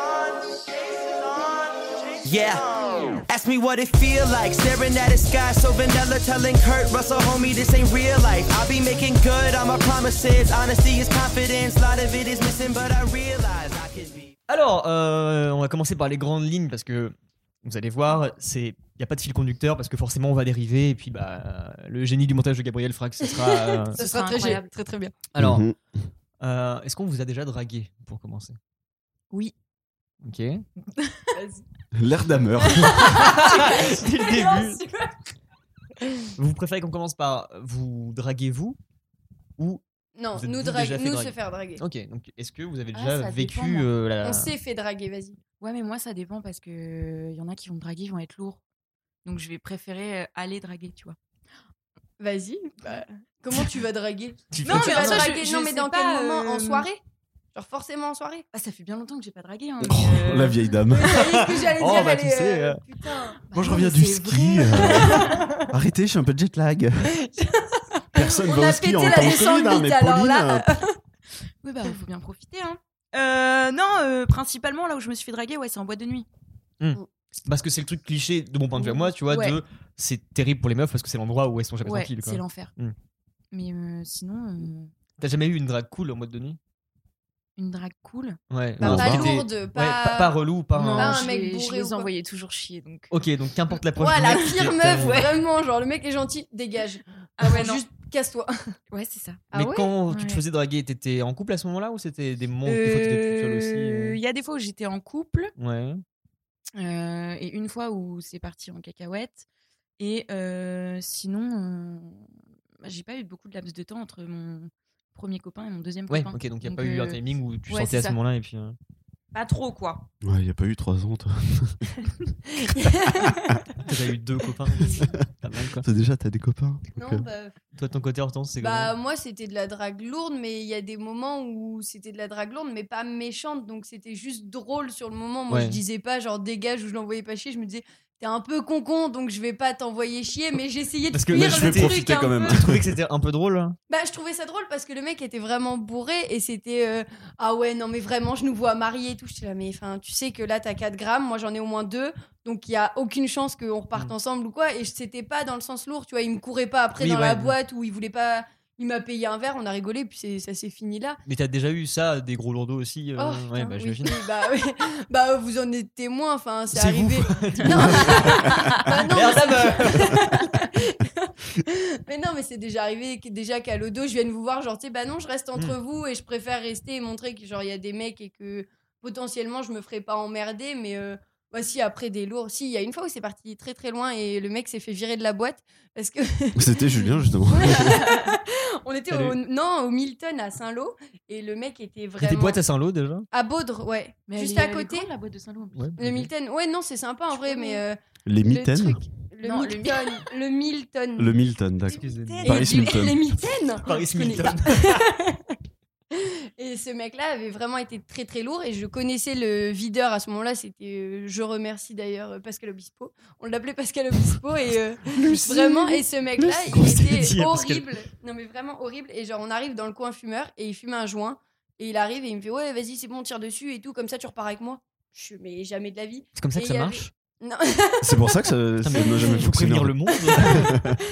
Yeah. Ask me what it feel like, staring at a sky so vanilla, telling Kurt Russell, homie, this ain't real life. I'll be making good on my promises. Honesty is confidence, a lot of it is missing, but I realize I could be. Alors, euh, on va commencer par les grandes lignes parce que vous allez voir, c'est il y a pas de fil conducteur parce que forcément on va dériver et puis bah le génie du montage de Gabriel Frax ce sera. euh, Ce sera Ce sera très incroyable. gé- très très bien. Mhm. Alors, euh, est-ce qu'on vous a déjà dragué pour commencer Oui. Ok. Dès L'air d'ameur. Euh. le début. Vous préférez qu'on commence par vous draguer vous ou Non, Vous êtes nous, vous drague- déjà fait nous draguer. se faire draguer. ok donc est-ce que vous avez Ah, déjà ça vécu dépend, moi. euh, la On s'est fait draguer, vas-y. Ouais, mais moi ça dépend parce que euh, y en a qui vont me draguer, ils vont être lourds. Donc je vais préférer euh, aller draguer, tu vois. Vas-y. bah, comment tu vas draguer Tu fais- Non, mais mais, en soi, draguer. je- non, je mais sais dans pas, quel moment En euh, soirée Genre forcément en soirée Ah, ça fait bien longtemps que j'ai pas dragué. hein, Oh, mais, euh, la vieille dame. Vous voyez ce que j'allais Oh, dire bah, elle tu est, sais, euh, euh, Putain. bah Moi, je non, reviens mais du c'est ski. vrai. euh. Arrêtez, je suis un peu jet lag. Personne On va a au ski pété en la temps descente Covid, hein, mais vite, alors Pauline, là, euh, Oui, bah, faut bien profiter, hein. Euh, non, euh, principalement là où je me suis fait draguer, ouais, c'est en boîte de nuit. parce que c'est le truc cliché de mon point de vue à Oui. moi tu vois Ouais. de c'est terrible pour les meufs parce que c'est l'endroit où elles sont jamais Ouais, tranquilles quoi. c'est l'enfer. Hmm. Mais euh, sinon, euh, T'as jamais eu une drague cool en mode de nuit une drague cool. Ouais. Bah, Non, pas c'était- lourde, Ouais, pas. pas, pas relou, pas. Non, un- un mec les- bourré Je ou les quoi. envoyais toujours chier, donc. Ok, donc qu'importe l'approche. Ouais, du la mec, pire t'es- meuf, t'as- vraiment. Genre, le mec est gentil, dégage. Ah ouais, non. Juste casse-toi. Ouais, c'est ça. Ah Oh. Mais ouais quand tu te Ouais. faisais draguer, t'étais en couple à ce moment-là ou c'était des moments Il où des fois t'étais toute seule aussi euh y a des fois où j'étais en couple Ouais. euh, et une fois où c'est parti en cacahuète. Et euh, sinon, euh, bah, j'ai pas eu beaucoup de laps de temps entre mon premier copain et mon deuxième Ouais, copain. ok, donc il a Donc, pas eu un euh, timing où tu ouais, sentais c'est à ce ça. moment-là et puis. euh, Pas trop, quoi. Ouais, y a pas eu trois ans, toi. T'as eu deux copains. pas mal quoi. T'as déjà, t'as des copains. hein, euh. Non, Ok. bah. Toi, de ton côté, Hortense, c'est Bah, comment moi, c'était de la drague lourde, mais il y a des moments où c'était de la drague lourde, mais pas méchante. Donc, c'était juste drôle sur le moment. Moi, Ouais. je disais pas, genre, dégage ou je l'envoyais pas chier. Je me disais, t'es un peu con-con, donc je vais pas t'envoyer chier, mais j'essayais de Parce que- fuir mais je le vais truc profiter un quand même. peu. Tu trouvais que c'était un peu drôle hein Bah, je trouvais ça drôle parce que le mec était vraiment bourré et c'était euh, ah ouais, non, mais vraiment, je nous vois mariés et tout. J'étais là, mais enfin, tu sais que là, t'as 4 grammes, moi j'en ai au moins 2, donc il y a aucune chance qu'on reparte Mm. ensemble ou quoi. Et c'était pas dans le sens lourd, tu vois, il me courait pas après Oui, dans la ouais. mm. boîte ou il voulait pas. Il m'a payé un verre, on a rigolé, puis c'est- ça s'est fini là. Mais t'as déjà eu ça, des gros lourdeaux aussi euh, Oh, putain, Ouais, bah oui, j'imagine. oui, bah, oui. Bah, vous en êtes témoin, enfin, c'est C'est vous. arrivé. non, Bah, non, mais Merde, meuf Mais non, mais c'est déjà arrivé, que- déjà qu'à l'odo, je vienne vous voir, genre, tu sais, bah non, je reste entre Hmm. vous et je préfère rester et montrer que, genre, il y a des mecs et que potentiellement, je me ferai pas emmerder, mais euh, bah, si, après des lourds. Si, il y a une fois où c'est parti très très loin et le mec s'est fait virer de la boîte parce que. C'était Julien, justement. On était au, non, au Milton à Saint-Lô et le mec était T'étais vraiment. boîte à Saint-Lô déjà à Baudre, ouais. Mais Juste elle est- à elle est côté. grande, la boîte de Saint-Lô. Ouais. Le Milton, ouais, non, c'est sympa en Je vrai, connais. mais. euh, Les le mitaines truc. Le Non, le Milton. Le Milton. Le Milton, d'accord. Excusez-moi. Et Paris du- Hilton. Les mitaines Paris connais Hilton. Et ce mec-là avait vraiment été très très lourd et je connaissais le videur à ce moment-là, c'était euh, je remercie d'ailleurs euh, Pascal Obispo. On l'appelait Pascal Obispo et euh, vraiment et ce mec-là, Qu'on il s'est était dit à Pascal. horrible. Non mais vraiment horrible et genre on arrive dans le coin fumeur et il fume un joint et il arrive et il me fait "Ouais, vas-y, c'est bon, tire dessus et tout, comme ça tu repars avec moi." Je suis mais jamais de la vie. C'est comme ça que Et ça il y avait- marche Non. C'est pour ça que ça Putain, ça mais n'a jamais faut fonctionné. prévenir le monde.